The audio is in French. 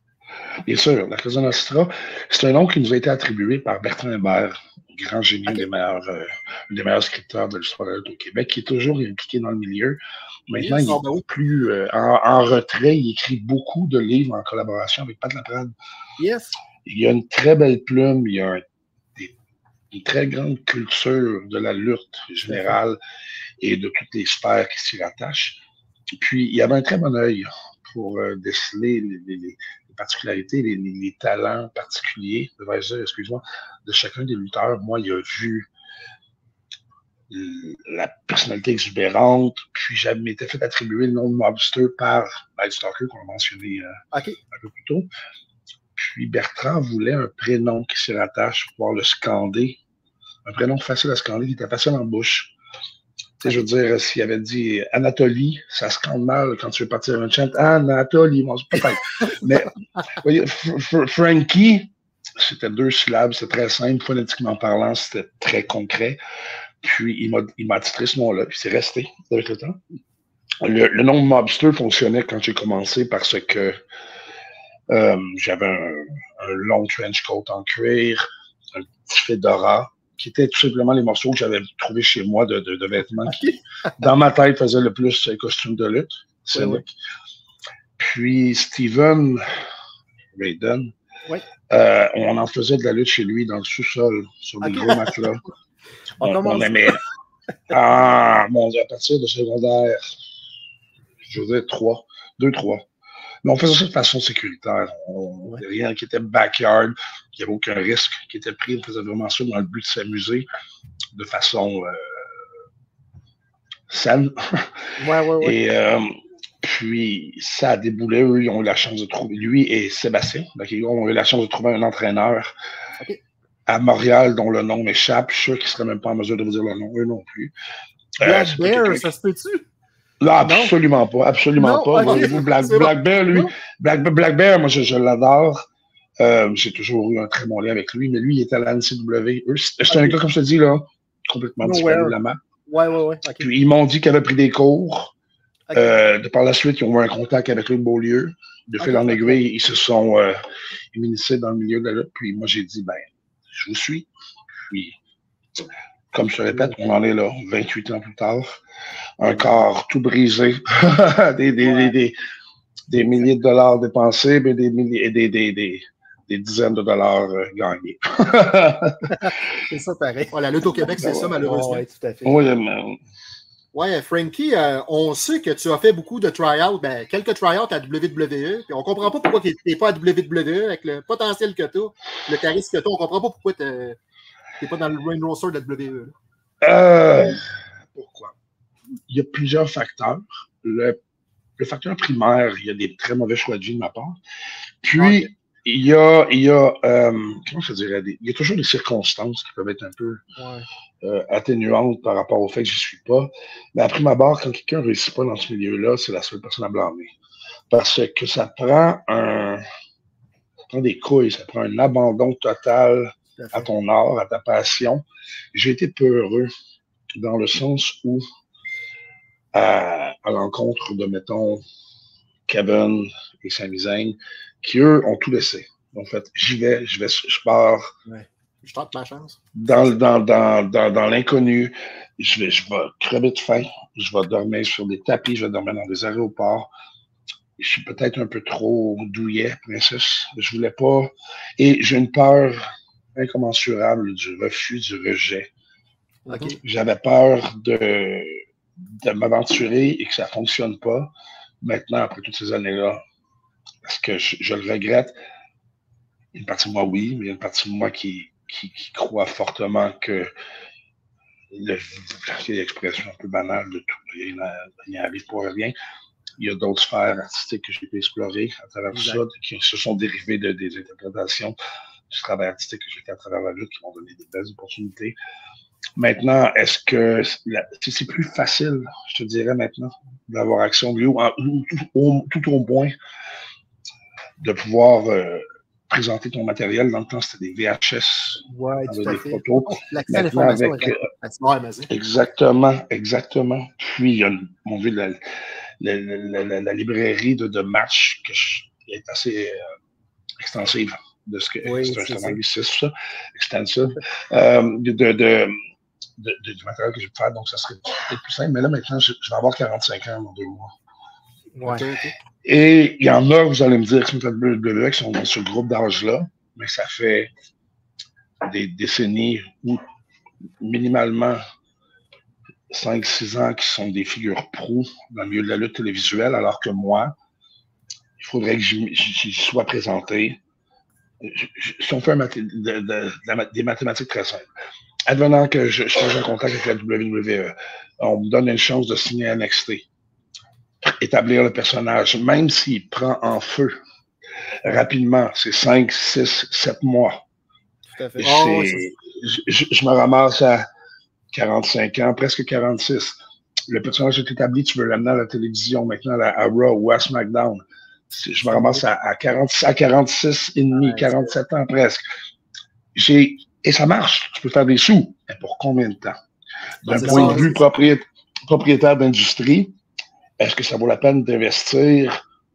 Bien sûr, la Casa Nostra, c'est un nom qui nous a été attribué par Bertrand Hébert, grand génie, un des meilleurs, euh, des meilleurs scripteurs de l'histoire de au Québec, qui est toujours impliqué dans le milieu. Maintenant, il est plus euh, en, en retrait, il écrit beaucoup de livres en collaboration avec Pat Laprade. Yes. Il y a une très belle plume, il y a un- des- une très grande culture de la lutte générale et de toutes les sphères qui s'y rattachent. Puis, il avait un très bon œil pour euh, déceler les particularités, les, les- les talents particuliers, devrais-je dire, excuse-moi, de chacun des lutteurs. Moi, il a vu la personnalité exubérante, puis j'avais m'étais fait attribuer le nom de Mobster par Night Stalker, qu'on a mentionné euh, un peu plus tôt. Puis Bertrand voulait un prénom qui s'y rattache pour pouvoir le scander. Un prénom facile à scander qui était facile en bouche. Sais, je veux dire, s'il avait dit Anatolie, ça se compte mal quand tu veux partir un chant. Anatolie, moi, peut-être. Mais, voyez, Frankie, c'était deux syllabes, c'était très simple. Phonétiquement parlant, c'était très concret. Puis, il m'a titré ce nom-là, puis c'est resté avec le temps. Le, le, nom Mobster fonctionnait quand j'ai commencé parce que euh, j'avais un, un, long trench coat en cuir, un petit fedora, qui étaient tout simplement les morceaux que j'avais trouvés chez moi de, de, de vêtements qui, dans ma tête, faisaient le plus costume de lutte. C'est oui, oui. Puis Steven Raiden, oui. euh, on en faisait de la lutte chez lui dans le sous-sol, sur des okay. gros matelas. on, on, on aimait. Ah, mon Dieu, à partir de secondaire, je veux dire trois, deux, trois. Mais on faisait ça de façon sécuritaire. On, ouais. Rien qui était backyard, il n'y avait aucun risque qui était pris. On faisait vraiment ça dans le but de s'amuser de façon euh, saine. Ouais, ouais, ouais. Et euh, puis, ça a déboulé. Eux, ils ont eu la chance de trouver, lui et Sébastien, donc, ils ont eu la chance de trouver un entraîneur okay. à Montréal dont le nom m'échappe. Je suis sûr qu'ils ne seraient même pas en mesure de vous dire le nom, eux non plus. Euh, Bear, ça se peut-tu? Non, absolument non. pas. Absolument non, pas. Okay. Black, Black, Bear, lui, Black, Black, Bear, moi, je, je l'adore. Euh, J'ai toujours eu un très bon lien avec lui, mais lui, il était à la NCW. C'est un gars, comme je te dis, là, complètement disparu de la map. Ouais, ouais, ouais. Okay. Puis, ils m'ont dit qu'il avait pris des cours. Euh, de par la suite, ils ont eu un contact avec Luc Beaulieu. De fil en aiguille, ils se sont euh, dans le milieu de la lutte. Puis, moi, j'ai dit, ben, je vous suis. Puis, comme je te répète, on en est là, 28 ans plus tard. Un corps tout brisé, des, des, ouais. des, des, milliers de dollars dépensés, mais des, milliers, des, des, des, des dizaines de dollars euh, gagnés. c'est ça, pareil. Ouais, la lutte au Québec, c'est ça, malheureusement. Oui, tout à fait. Oui, mais... Ouais, Frankie, euh, on sait que tu as fait beaucoup de try-outs, ben, quelques try-outs à WWE, puis on comprend pas pourquoi tu n'es pas à WWE avec le potentiel que tu as, le charisme que tu as, on comprend pas pourquoi tu n'es pas dans le main roster de la WWE. Euh, pourquoi? Il y a plusieurs facteurs. Le, le, facteur primaire, il y a des très mauvais choix de vie de ma part. Puis, okay. il y a, il y a euh, comment je dirais, il y a toujours des circonstances qui peuvent être un peu ouais. euh, atténuantes par rapport au fait que je n'y suis pas. Mais après ma barre, quand quelqu'un ne réussit pas dans ce milieu-là, c'est la seule personne à blâmer. Parce que ça prend un, ça prend des couilles, ça prend un abandon total à ton art, à ta passion. J'ai été peu heureux dans le sens où, à, à l'encontre de, mettons, Kevin et Sami Zayn, qui eux ont tout laissé. En fait, j'y vais, je vais, je pars. Ouais. Je tente ma chance. Dans, dans, dans, dans, dans l'inconnu, je vais, je vais crever de faim, je vais dormir sur des tapis, je vais dormir dans des aéroports. Je suis peut-être un peu trop douillet, princesse. Je voulais pas. Et j'ai une peur incommensurable du refus, du rejet. Okay. J'avais peur de, de m'aventurer et que ça ne fonctionne pas. Maintenant, après toutes ces années-là, parce que je, je, le regrette, une partie de moi, oui, mais une partie de moi qui, qui, qui croit fortement que l'expression un peu banale de tout, il n'y arrive pour rien. Il y a d'autres sphères artistiques que j'ai pu explorer à travers tout ça, qui se sont dérivées de, des interprétations du travail artistique que j'ai fait à travers la lutte qui m'ont donné des belles opportunités. Maintenant, est-ce que c'est plus facile, je te dirais maintenant, d'avoir action de ou, ou, tout au moins de pouvoir euh, présenter ton matériel. Dans le temps, c'était des VHS. Tout des fait. photos. L'accès à l'information. Avec, euh, exactement, exactement. Puis, il y a, mon Dieu, la, la, la, la librairie de, de matchs qui est assez euh, extensive de ce que oui, c'est un anglicisme, ça, extensive, euh, de, de, de, de, du matériel que je vais faire, donc ça serait peut-être plus simple. Mais là, maintenant, je, je vais avoir 45 ans dans deux mois. Ouais. Okay, okay. Et il y en a, vous allez me dire, qui sont WWE, qui sont dans ce groupe d'âge-là, mais ça fait des décennies ou minimalement 5-6 ans qui sont des figures pro dans le milieu de la lutte télévisuelle, alors que moi, il faudrait que j'y sois présenté. Si on fait un de, de, de, des mathématiques très simples, advenant que je, je fasse un contact avec la WWE, on me donne une chance de signer NXT établir le personnage, même s'il prend en feu rapidement, c'est 5, 6, 7 mois. Oh, je, je, me ramasse à 45 ans, presque 46. le personnage est établi, tu veux l'amener à la télévision, maintenant à, à Raw ou à SmackDown. Je me ramasse à, à, 40, à 46 et demi, 47 ans presque. J'ai, et ça marche. Tu peux faire des sous. Mais pour combien de temps? D'un point de vue propriétaire, propriétaire d'industrie, est-ce que ça vaut la peine d'investir